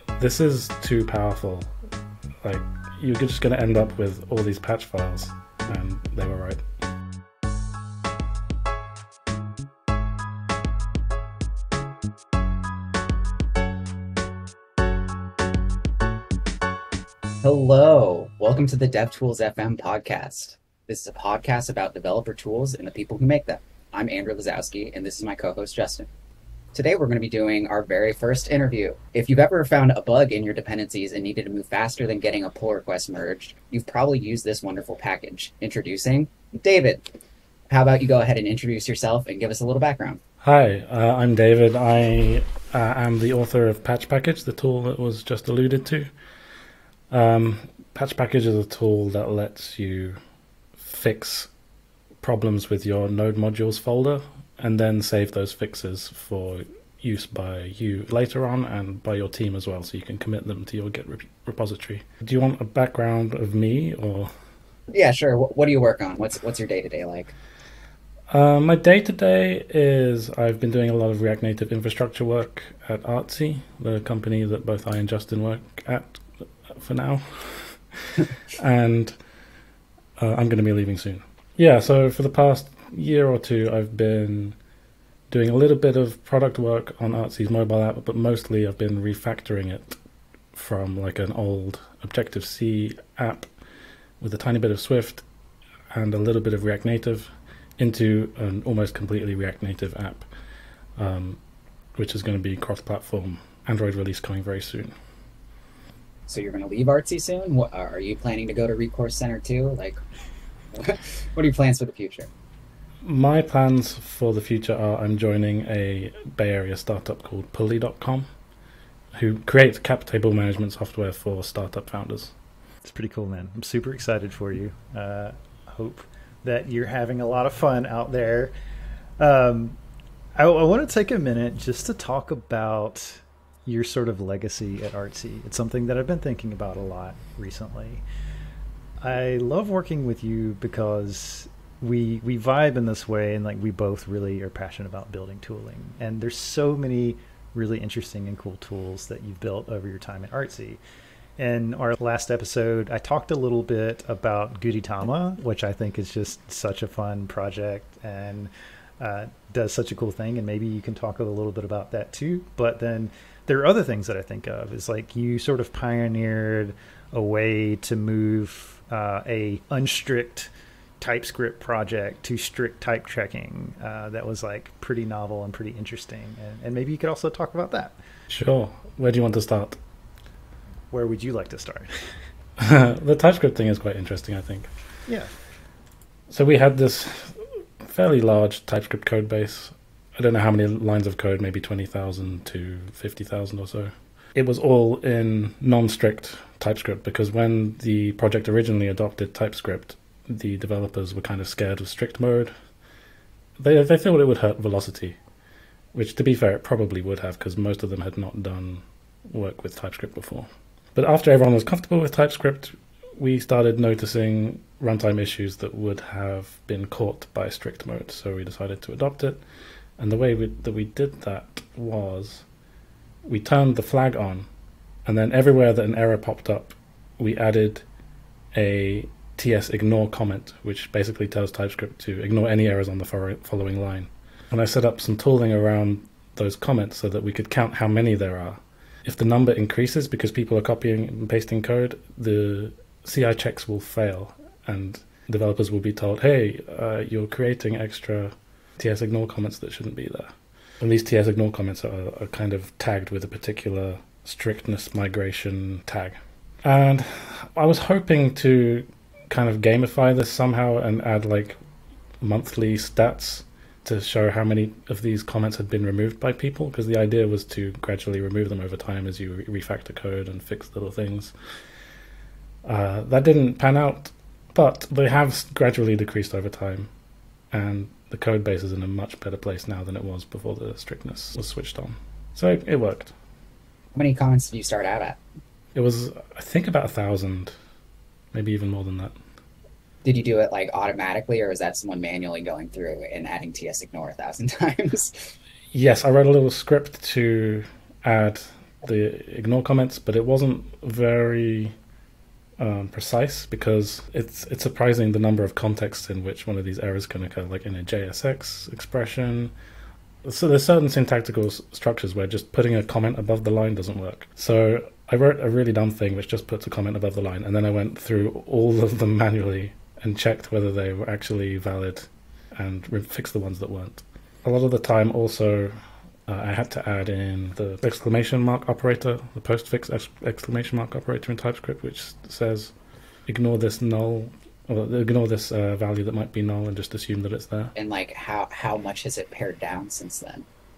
this is too powerful. Like, you're just going to end up with all these patch files. And they were right. Hello, welcome to the DevTools FM podcast. This is a podcast about developer tools and the people who make them. I'm Andrew Lisowski, and this is my co host, Justin. Today, we're going to be doing our very first interview. If you've ever found a bug in your dependencies and needed to move faster than getting a pull request merged, you've probably used this wonderful package. Introducing David. How about you go ahead and introduce yourself and give us a little background? Hi, uh, I'm David. I uh, am the author of Patch Package, the tool that was just alluded to. Um, Patch Package is a tool that lets you fix problems with your node modules folder and then save those fixes for use by you later on and by your team as well so you can commit them to your git repository. Do you want a background of me or? Yeah sure. What, do you work on? What's what's your day-to-day like? Uh, my day-to-day is i've been doing a lot of react native infrastructure work at artsy the company that both i and justin work at for now. And uh, i'm going to be leaving soon. Yeah, so for the past year or two, I've been doing a little bit of product work on Artsy's mobile app, but mostly I've been refactoring it from like an old Objective C app with a tiny bit of Swift and a little bit of React Native into an almost completely React Native app, um, which is going to be cross-platform Android release coming very soon. So you're going to leave Artsy soon? What, are you planning to go to Recurse Center too? Like, what are your plans for the future? My plans for the future are I'm joining a Bay Area startup called Pulley.com, who creates cap table management software for startup founders. It's pretty cool, man. I'm super excited for you. Uh, hope that you're having a lot of fun out there. Um, I, I want to take a minute just to talk about your sort of legacy at Artsy. It's something that I've been thinking about a lot recently. I love working with you because we we vibe in this way and like we both really are passionate about building tooling and there's so many really interesting and cool tools that you've built over your time at Artsy. In our last episode, I talked a little bit about guditama which I think is just such a fun project and uh, does such a cool thing. And maybe you can talk a little bit about that too. But then there are other things that I think of. Is like you sort of pioneered a way to move uh, a unstrict TypeScript project to strict type checking uh, that was like pretty novel and pretty interesting. And, and, maybe you could also talk about that. Sure. Where do you want to start? Where would you like to start? the TypeScript thing is quite interesting, I think. Yeah. So we had this fairly large TypeScript code base. I don't know how many lines of code, maybe 20,000 to 50,000 or so. It was all in non strict TypeScript because when the project originally adopted TypeScript, the developers were kind of scared of strict mode. They they thought it would hurt velocity, which to be fair, it probably would have because most of them had not done work with TypeScript before. But after everyone was comfortable with TypeScript, we started noticing runtime issues that would have been caught by strict mode. So we decided to adopt it. And the way we, that we did that was we turned the flag on and then everywhere that an error popped up, we added a TS ignore comment, which basically tells TypeScript to ignore any errors on the following line. And I set up some tooling around those comments so that we could count how many there are. If the number increases because people are copying and pasting code, the CI checks will fail and developers will be told, hey, uh, you're creating extra TS ignore comments that shouldn't be there. And these TS ignore comments are, are kind of tagged with a particular strictness migration tag. And I was hoping to kind of gamify this somehow and add like monthly stats to show how many of these comments had been removed by people because the idea was to gradually remove them over time as you refactor code and fix little things. Uh, that didn't pan out, but they have gradually decreased over time, and the code base is in a much better place now than it was before the strictness was switched on. So it worked. How many comments did you start out at? It was, I think, about a thousand, maybe even more than that. Did you do it like automatically, or was that someone manually going through and adding TS ignore a thousand times? Yes, I wrote a little script to add the ignore comments, but it wasn't very um, precise because it's it's surprising the number of contexts in which one of these errors can occur, like in a JSX expression. So there's certain syntactical structures where just putting a comment above the line doesn't work. So I wrote a really dumb thing which just puts a comment above the line, and then I went through all of them manually and checked whether they were actually valid and re- fixed the ones that weren't. A lot of the time, also, uh, I had to add in the exclamation mark operator, the postfix ex- exclamation mark operator in TypeScript, which says ignore this null, or ignore this uh, value that might be null and just assume that it's there. And like how how much has it pared down since then?